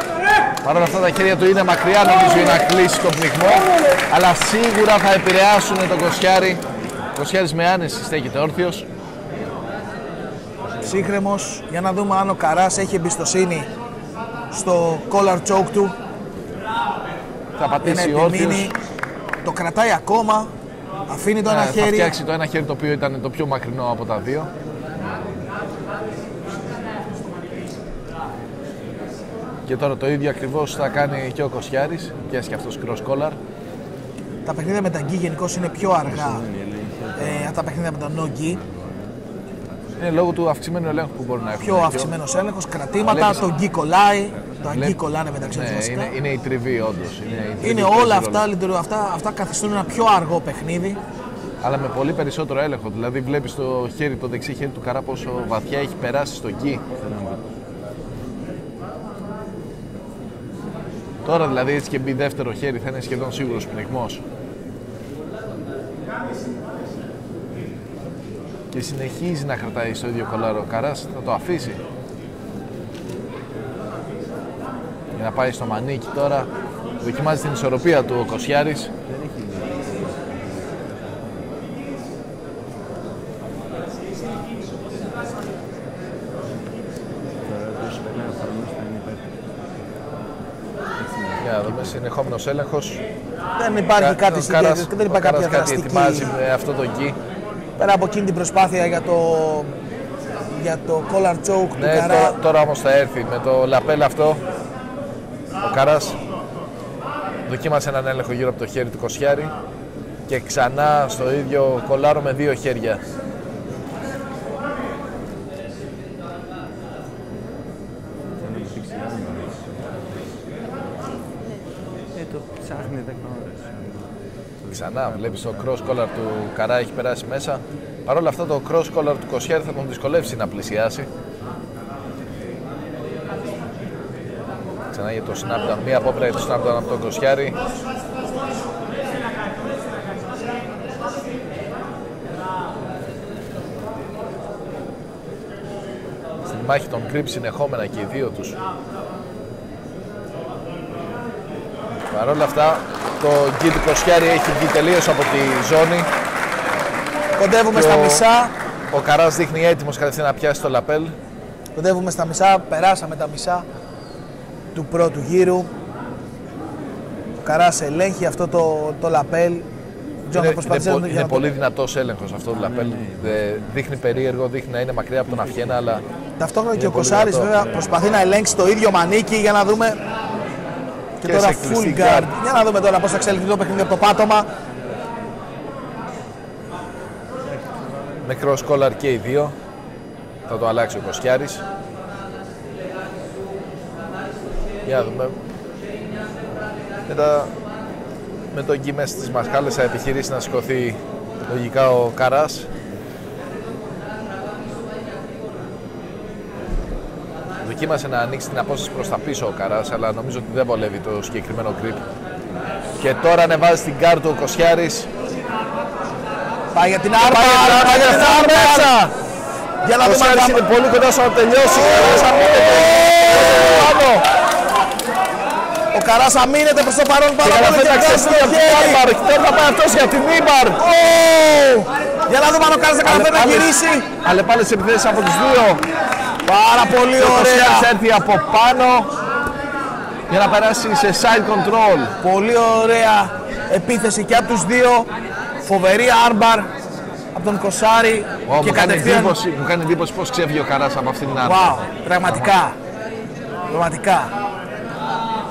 Παρ' όλα αυτά τα χέρια του είναι μακριά νομίζω για να κλείσει τον πνιγμό. Αλλά σίγουρα θα επηρεάσουν τον Κοσιάρη. Ο Κοσιάρης με άνεση στέκεται όρθιος. Σύγχρεμος, για να δούμε αν ο Καράς έχει εμπιστοσύνη στο collar choke του. Θα Για να πατήσει όρθιος. επιμείνει. Το κρατάει ακόμα. Αφήνει το Ε, ένα Θα χέρι. φτιάξει το ένα χέρι το οποίο ήταν το πιο μακρινό από τα δύο. Και τώρα το ίδιο ακριβώς θα κάνει και ο Κοσιάρης. Πιάσει και αυτός cross collar. Τα παιχνίδια με τα γκί γενικώ είναι πιο αργά ε, από τα παιχνίδια με τα no γκί. Είναι λόγω του αυξημένου ελέγχου που μπορεί να έχουν. Πιο αυξημένος έλεγχος, κρατήματα, Βλέπεις- το γκί κολλάει. Το αγκί Βλέπ- κολλάνε μεταξύ τους Ναι, βασικά. είναι, είναι η τριβή όντως. Είναι, η τριβή Είναι που παίζει όλα ρόλο. αυτά, λειτουργούν, αυτά, αυτά καθιστούν ένα πιο αργό παιχνίδι. Αλλά με πολύ περισσότερο έλεγχο. Δηλαδή βλέπεις το χέρι, το δεξί χέρι του καρά πόσο βαθιά έχει περάσει στο γκί. Τώρα δηλαδή έτσι και μπει δεύτερο χέρι θα είναι σχεδόν σίγουρος πνιγμός. Και συνεχίζει να κρατάει στο ίδιο κολάρο. Ο Καράς θα το αφήσει. Για να πάει στο μανίκι τώρα. Δοκιμάζει την ισορροπία του ο Κοσιάρης. Τώρα ποιος περνάει ο χρόνος θα είναι υπέρ. Για να δούμε, συνεχόμενος έλεγχος. Δεν υπάρχει Κα- κάτι ο συγκεκριμένο, Κάρας- δεν ο υπάρχει Κάρας κάποια κάτι ετοιμάζει δραστική. με αυτό το γκί. Πέρα από εκείνη την προσπάθεια για το, για το collar choke του Ναι, Καρά. τώρα, τώρα όμως θα έρθει με το λαπέλ αυτό. Ο Καράς δοκίμασε έναν έλεγχο γύρω από το χέρι του Κοσιάρη και ξανά στο ίδιο κολάρο με δύο χέρια. Θα είναι δείξει Ε, το ψάχνει 10 ώρες. Ξανά βλέπεις το cross collar του Καρά έχει περάσει μέσα. Παρ' όλα αυτά το cross collar του Κοσιάρη θα τον δυσκολεύσει να πλησιάσει. ξανά για το Snapdown. Μία απόπειρα για το Snapdown από τον Κροσιάρη. Στην μάχη των Κρυπ συνεχόμενα και οι δύο τους. Παρ' όλα αυτά το γκί του Κροσιάρη έχει βγει τελείως από τη ζώνη. Κοντεύουμε στα μισά. Ο Καράς δείχνει έτοιμος κατευθείαν να πιάσει το λαπέλ. Κοντεύουμε στα μισά, περάσαμε τα μισά του πρώτου γύρου. Ο Καράς ελέγχει αυτό το, το λαπέλ. Τζον θα Είναι, προσπαθήσεις είναι, να πο- το- είναι για να το- πολύ δυνατός έλεγχος αυτό το λαπέλ. Δε- δείχνει περίεργο, δείχνει να είναι μακριά από τον Αυχένα, αλλά Ταυτόχρονα και Είναι ο πολύ Κοσάρης δυνατό. βέβαια προσπαθεί να ελέγξει το ίδιο μανίκι για να δούμε. Και, Και τώρα σε full κλειστή guard. guard. Για να δούμε τώρα πώς θα εξελιχθεί το παιχνίδι από το πάτωμα. με cross collar και οι δύο. Θα το αλλάξει ο Κοσκιάρης. Για να δούμε. Μετά με τον γκί μέσα στις μασχάλες θα επιχειρήσει να σηκωθεί λογικά ο Καράς. Δοκίμασε να ανοίξει την απόσταση προς τα πίσω ο Καράς, αλλά νομίζω ότι δεν βολεύει το συγκεκριμένο grip. Και τώρα ανεβάζει την κάρτα ο Κοσιάρης. Πάει για την άρμα. Πάει για την άρμα μέσα! Για να Ο δούμε αν Σάρης θα- είναι πολύ κοντά στο να τελειώσει. Καράς αμήνεται. Πάνω. Ο Καράς αμήνεται προς το παρόν Και πάρα πολύ καταφέρει και να βγάζει ξεφύγει το από την χέρι. Άρμπαρ. Και τώρα θα πάει αυτός για την Ήμπαρ. Ω! Για να δούμε αν ο Καράς θα καταφέρει να γυρίσει. Αλλά πάλι σε επιθέσεις από τους δύο. Πάρα πολύ Ο ωραία. Σάρης έρθει από πάνω για να περάσει σε side control. Πολύ ωραία επίθεση και από τους δύο. Φοβερή άρμπαρ από τον Κοσάρη Ω, και μου, κάνει κατευθείαν. εντύπωση, μου κάνει εντύπωση πώς ξέφυγε ο Καράς από αυτήν την Άρμπαρ. Wow, πραγματικά. Πραγματικά.